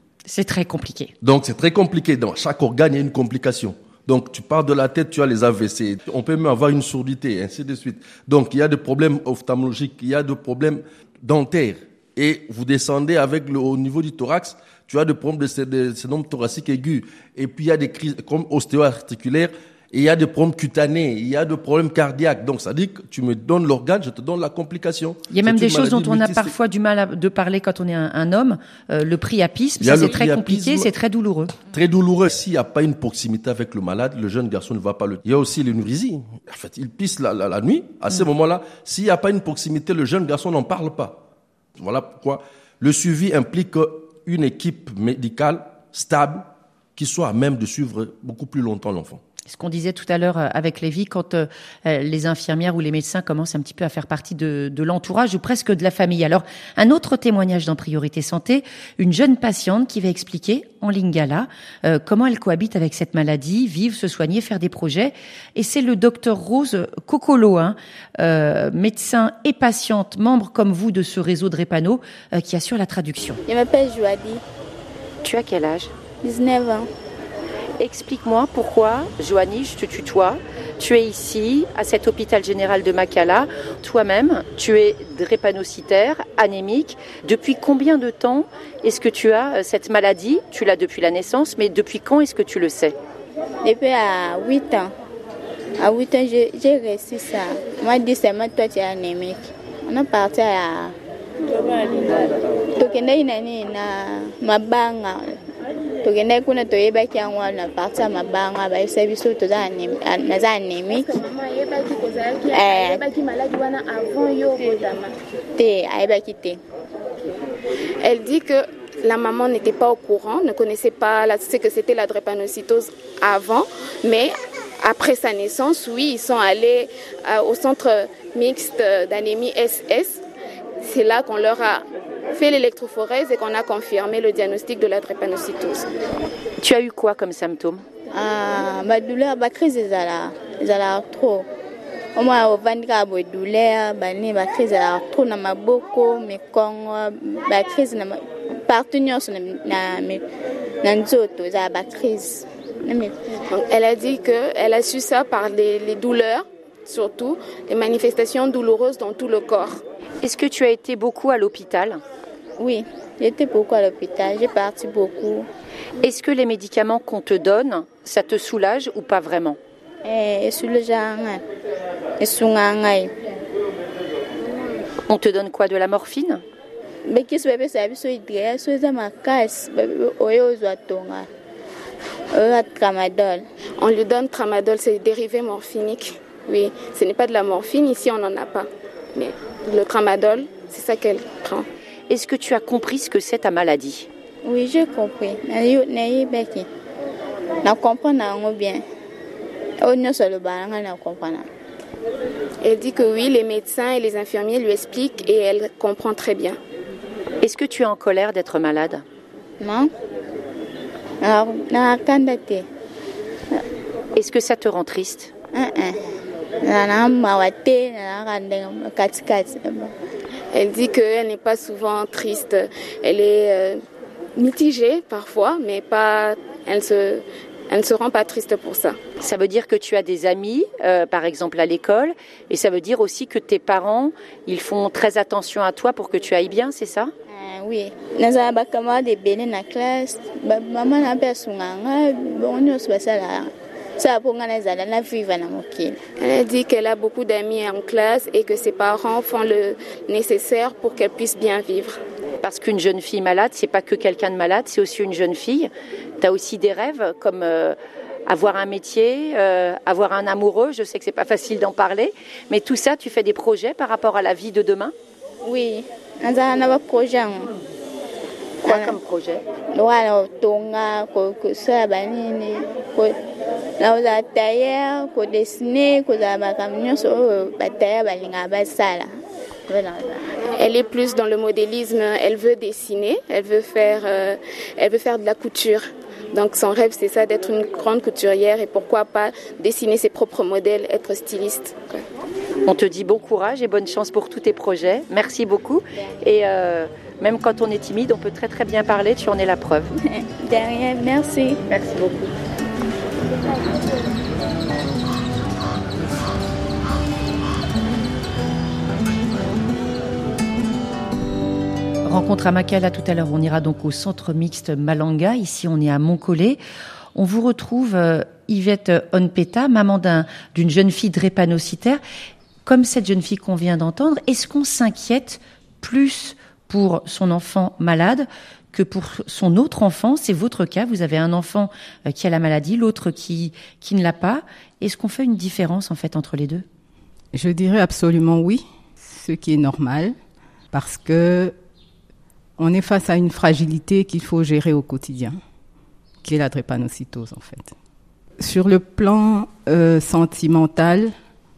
C'est très compliqué. Donc, c'est très compliqué. Dans chaque organe, il y a une complication. Donc, tu pars de la tête, tu as les AVC. On peut même avoir une sourdité, ainsi de suite. Donc, il y a des problèmes ophtalmologiques, il y a des problèmes dentaires et vous descendez avec le, au niveau du thorax, tu as des problèmes de, syndrome thoracique aigu. Et puis il y a des crises comme ostéo-articulaires, il y a des problèmes cutanés, il y a des problèmes cardiaques. Donc ça dit que tu me donnes l'organe, je te donne la complication. Il y a même des choses dont on a parfois du mal à, de parler quand on est un, homme. Euh, le priapisme, ça c'est très compliqué, c'est très douloureux. Très douloureux. S'il n'y a pas une proximité avec le malade, le jeune garçon ne va pas le. Il y a aussi l'énurésie. En fait, il pisse la, la, nuit. À ce mm. moment-là, s'il n'y a pas une proximité, le jeune garçon n'en parle pas. Voilà pourquoi le suivi implique une équipe médicale stable qui soit à même de suivre beaucoup plus longtemps l'enfant. Ce qu'on disait tout à l'heure euh, avec Lévi, quand euh, euh, les infirmières ou les médecins commencent un petit peu à faire partie de, de l'entourage ou presque de la famille. Alors, un autre témoignage dans Priorité Santé, une jeune patiente qui va expliquer en lingala comment elle cohabite avec cette maladie, vivre, se soigner, faire des projets. Et c'est le docteur Rose Cocolo, hein, médecin et patiente, membre comme vous de ce réseau de Répano, qui assure la traduction. Je m'appelle Joadi. Tu as quel âge? 19 ans. Explique-moi pourquoi, Joanie, je te tutoie, tu es ici, à cet hôpital général de Makala. Toi-même, tu es drépanocytaire, anémique. Depuis combien de temps est-ce que tu as euh, cette maladie? Tu l'as depuis la naissance, mais depuis quand est-ce que tu le sais? Depuis à 8 ans. À 8 ans, j'ai reçu ça. Moi, dit seulement toi, tu es anémique. On est parti à. mabanga tokendaki kuna toyebaki yango wana parti ya mabanga bayebisa biso toza naza anémique te ayebaki te. Elle dit que la maman n'était pas au courant, ne connaissait pas la, ce que c'était la drépanocytose avant, mais après sa naissance, oui, ils sont allés euh, au centre mixte d'anémie SS. C'est là qu'on leur a fait l'électrophorèse et qu'on a confirmé le diagnostic de la drépanocytose. Tu as eu quoi comme symptômes? Ah, ma douleur, ma crise, ils ont trop. Au moins, au ventre, ma douleur, ma crise, ils trop dans ma boko, mes cons, ma crise, partout, na na nzoto, ils ma crise. Elle a dit qu'elle a su ça par les, les douleurs, surtout les manifestations douloureuses dans tout le corps. Est-ce que tu as été beaucoup à l'hôpital? Oui, j'étais beaucoup à l'hôpital, j'ai parti beaucoup. Est-ce que les médicaments qu'on te donne, ça te soulage ou pas vraiment? On te donne quoi de la morphine? On lui donne tramadol, c'est dérivé morphinique. Oui, ce n'est pas de la morphine, ici on n'en a pas. Mais le tramadol, c'est ça qu'elle prend. Est-ce que tu as compris ce que c'est ta maladie? Oui, j'ai compris. Je comprends bien. Elle dit que oui, les médecins et les infirmiers lui expliquent et elle comprend très bien. Est-ce que tu es en colère d'être malade? Non. Est-ce que ça te rend triste? Elle dit qu'elle n'est pas souvent triste. Elle est euh, mitigée parfois, mais pas, elle, se, elle ne se rend pas triste pour ça. Ça veut dire que tu as des amis, euh, par exemple à l'école, et ça veut dire aussi que tes parents, ils font très attention à toi pour que tu ailles bien, c'est ça? Euh, oui, nous avons des camarades de la classe. Maman n'a pas elle a dit qu'elle a beaucoup d'amis en classe et que ses parents font le nécessaire pour qu'elle puisse bien vivre. Parce qu'une jeune fille malade, c'est pas que quelqu'un de malade, c'est aussi une jeune fille. Tu as aussi des rêves comme euh, avoir un métier, euh, avoir un amoureux. Je sais que c'est pas facile d'en parler, mais tout ça, tu fais des projets par rapport à la vie de demain? Oui, on a un projet. Quoi comme projet? Nakozala tailleur kodesine kozala makambo nyonso oyo batailleur balingaka basala Elle est plus dans le modélisme. Elle veut dessiner. Elle veut faire, euh, elle veut faire de la couture. Donc son rêve, c'est ça, d'être une grande couturière et pourquoi pas dessiner ses propres modèles, être styliste. On te dit bon courage et bonne chance pour tous tes projets. Merci beaucoup. Et euh, même quand on est timide, on peut très très bien parler. Tu en es la preuve. Derrière, merci. Merci beaucoup. Rencontre à Makala tout à l'heure. On ira donc au centre mixte Malanga. Ici, on est à Montcollet. On vous retrouve euh, Yvette Onpeta, maman d'une jeune fille drépanocytaire. Comme cette jeune fille qu'on vient d'entendre, est-ce qu'on s'inquiète plus pour son enfant malade que pour son autre enfant? C'est votre cas. Vous avez un enfant euh, qui a la maladie, l'autre qui, qui ne l'a pas. Est-ce qu'on fait une différence en fait entre les deux? Je dirais absolument oui, ce qui est normal, parce que on est face à une fragilité qu'il faut gérer au quotidien, qui est la drépanocytose en fait. Sur le plan euh, sentimental,